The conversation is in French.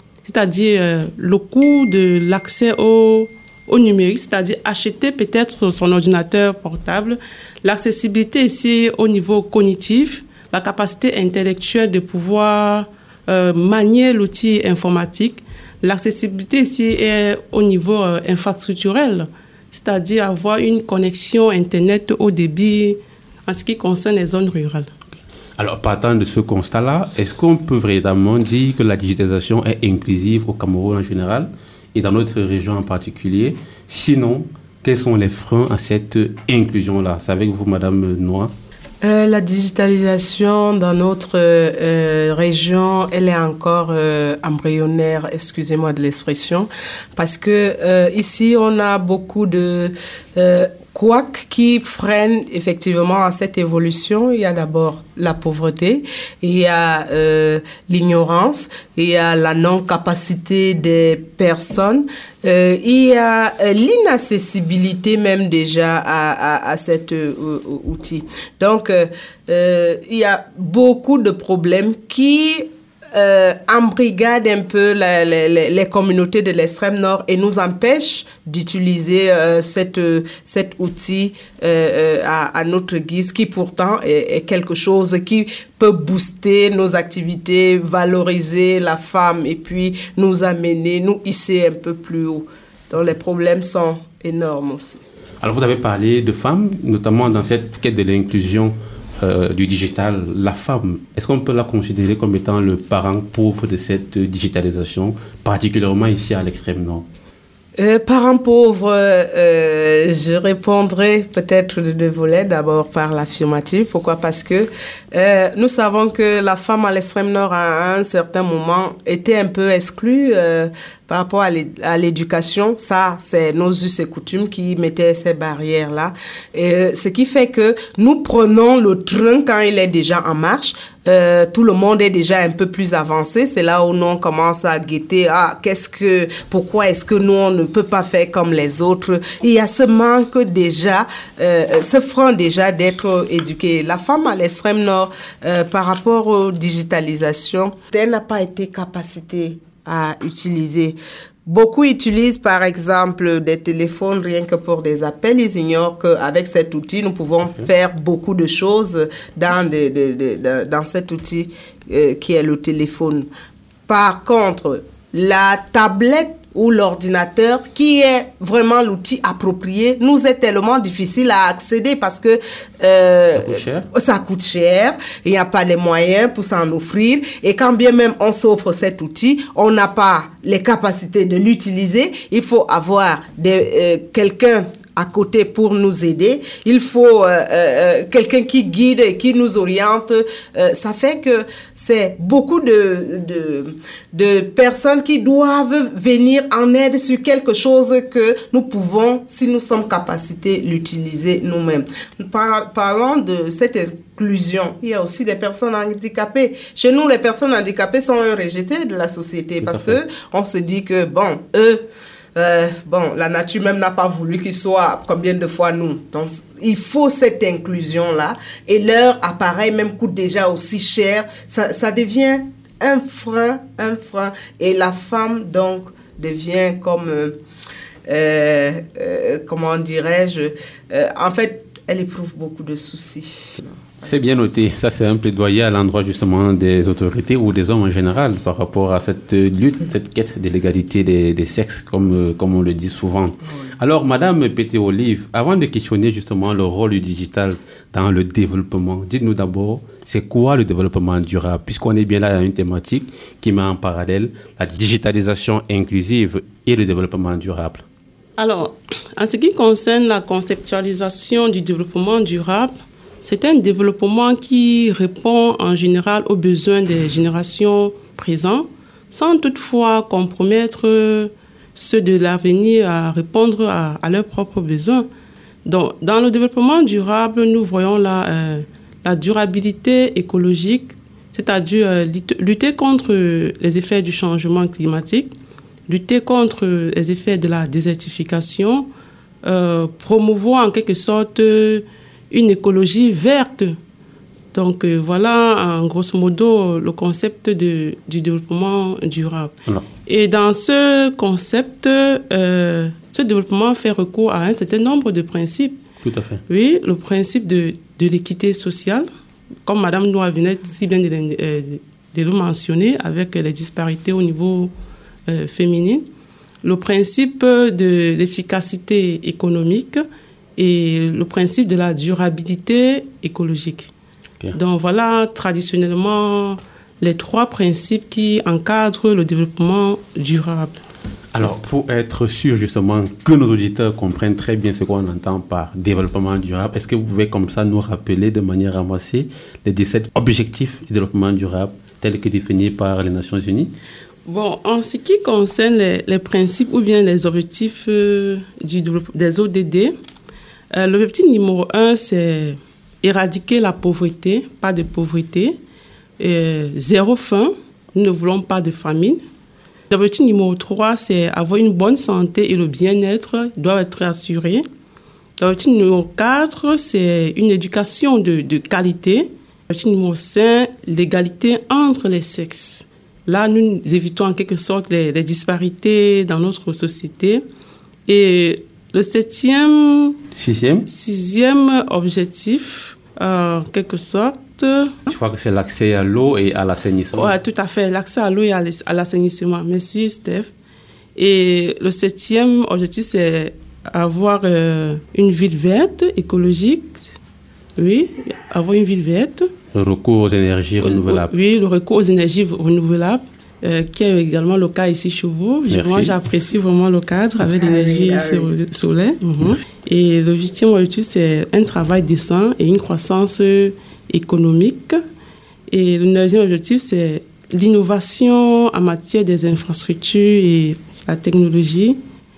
c'est-à-dire euh, le coût de l'accès au, numérique, c'est-à-dire acheter peut-être son ordinateur portable, l'accessibilité ici au niveau cognitif, la capacité intellectuelle de pouvoir manier l'outil informatique, L'accessibilité ici est au niveau euh, infrastructurel, c'est-à-dire avoir une connexion Internet au débit en ce qui concerne les zones rurales. Alors, partant de ce constat-là, est-ce qu'on peut véritablement dire que la digitalisation est inclusive au Cameroun en général et dans notre région en particulier? Sinon, quels sont les freins à cette inclusion-là? C'est avec vous, Madame Noir. Euh, la digitalisation dans notre euh, région, elle est encore euh, embryonnaire, excusez-moi de l'expression, parce que ici on a beaucoup de quoi qui freine effectivement à cette évolution, il y a d'abord la pauvreté, il y a euh, l'ignorance, il y a la non-capacité des personnes, euh, il y a euh, l'inaccessibilité même déjà à, à, à cet outil. Donc, il y a beaucoup de problèmes qui euh, embrigade un peu les communautés de l'extrême nord et nous empêche d'utiliser euh, cette, cet outil euh, à, notre guise qui pourtant est, quelque chose qui peut booster nos activités, valoriser la femme et puis nous amener, nous hisser un peu plus haut. Donc les problèmes sont énormes aussi. Alors vous avez parlé de femmes, notamment dans cette quête de l'inclusion euh, du digital, la femme, est-ce qu'on peut la considérer comme étant le parent pauvre de cette digitalisation, particulièrement ici à l'extrême nord? Euh, parent pauvre, euh, je répondrai peut-être de deux volets. D'abord par l'affirmative. Pourquoi? Parce que euh, nous savons que la femme à l'extrême nord à un certain moment était un peu exclue euh, par rapport à l'éducation. Ça, c'est nos us et coutumes qui mettaient ces barrières-là. Et ce qui fait que nous prenons le train quand il est déjà en marche. Euh, tout le monde est déjà un peu plus avancé. C'est là où nous on commence à guetter. Ah, qu'est-ce que, pourquoi est-ce que nous on ne peut pas faire comme les autres? Il y a ce manque déjà, euh, ce frein déjà d'être éduqué. La femme à l'extrême nord, euh, par rapport aux digitalisation, elle n'a pas été capacitée à utiliser. Beaucoup utilisent par exemple des téléphones rien que pour des appels. Ils ignorent qu'avec cet outil, nous pouvons faire beaucoup de choses dans, dans cet outil euh, qui est le téléphone. Par contre, la tablette ou l'ordinateur, qui est vraiment l'outil approprié, nous est tellement difficile à accéder parce que euh, ça, coûte cher. ça coûte cher, il n'y a pas les moyens pour s'en offrir, et quand bien même on s'offre cet outil, on n'a pas les capacités de l'utiliser, il faut avoir euh, quelqu'un à côté pour nous aider. Il faut euh, euh, euh, quelqu'un qui guide et qui nous oriente. ça fait que c'est beaucoup de, de, de, personnes qui doivent venir en aide sur quelque chose que nous pouvons, si nous sommes capacités, l'utiliser nous-mêmes. Par, parlons de cette inclusion. Il y a aussi des personnes handicapées. Chez nous, les personnes handicapées sont un rejeté de la société parce que on se dit que, bon, eux, euh, bon, la nature même n'a pas voulu qu'ils soient combien de fois nous. Donc, il faut cette inclusion-là. Et leur appareil même coûte déjà aussi cher. Ça, devient un frein, un frein. Et la femme, donc, devient comme, euh, euh, comment dirais-je, en fait, elle éprouve beaucoup de soucis. C'est bien noté. Ça, c'est un plaidoyer à l'endroit justement des autorités ou des hommes en général par rapport à cette lutte, cette quête de l'égalité des, des, sexes, comme, euh, comme on le dit souvent. Alors, Madame Pété-Olive, avant de questionner justement le rôle du digital dans le développement, dites-nous d'abord, c'est quoi le développement durable? Puisqu'on est bien là dans une thématique qui met en parallèle la digitalisation inclusive et le développement durable. Alors, en ce qui concerne la conceptualisation du développement durable, c'est un développement qui répond en général aux besoins des générations présentes, sans toutefois compromettre ceux de l'avenir à répondre à, leurs propres besoins. Donc, dans le développement durable, nous voyons euh, la durabilité écologique, c'est-à-dire euh, lutter contre les effets du changement climatique, lutter contre les effets de la désertification, euh, promouvoir en quelque sorte une écologie verte. Donc euh, voilà, en grosso modo, le concept de, du développement durable. Et dans ce concept, euh, ce développement fait recours à un certain nombre de principes. Tout à fait. Oui, le principe de, de l'équité sociale, comme Madame Noir venait si bien de, euh, de, le mentionner, avec les disparités au niveau féminin. Le principe de l'efficacité économique, et le principe de la durabilité écologique. Donc voilà traditionnellement les trois principes qui encadrent le développement durable. Alors, pour être sûr justement que nos auditeurs comprennent très bien ce qu'on entend par développement durable, est-ce que vous pouvez comme ça nous rappeler de manière ramassée les 17 objectifs du développement durable tels que définis par les Nations Unies? Bon, en ce qui concerne les, principes ou bien les objectifs euh, du, des ODD, euh, L'objectif numéro un, c'est éradiquer la pauvreté, pas de pauvreté. zéro faim, nous ne voulons pas de famine. L'objectif numéro 3, c'est avoir une bonne santé et le bien-être doivent être assurés. L'objectif numéro 4, c'est une éducation de, de qualité. L'objectif numéro 5, l'égalité entre les sexes. Là, nous évitons en quelque sorte les, les disparités dans notre société. Et le septième. Sixième. Sixième objectif, en quelque sorte. Je crois que c'est l'accès à l'eau et à l'assainissement. Oui, tout à fait. L'accès à l'eau et à l'assainissement. Merci, Steph. Et le septième objectif, c'est avoir euh, une ville verte, écologique. Oui, avoir une ville verte. Le recours aux énergies renouvelables. Oui, le recours aux énergies renouvelables. Euh, qui est également le cas ici chez vous. Moi, j'apprécie vraiment le cadre avec ah l'énergie ah solaire. Mhm. Et le huitième objectif, c'est un travail décent et une croissance économique. Et le neuvième objectif, c'est l'innovation en matière des infrastructures et la technologie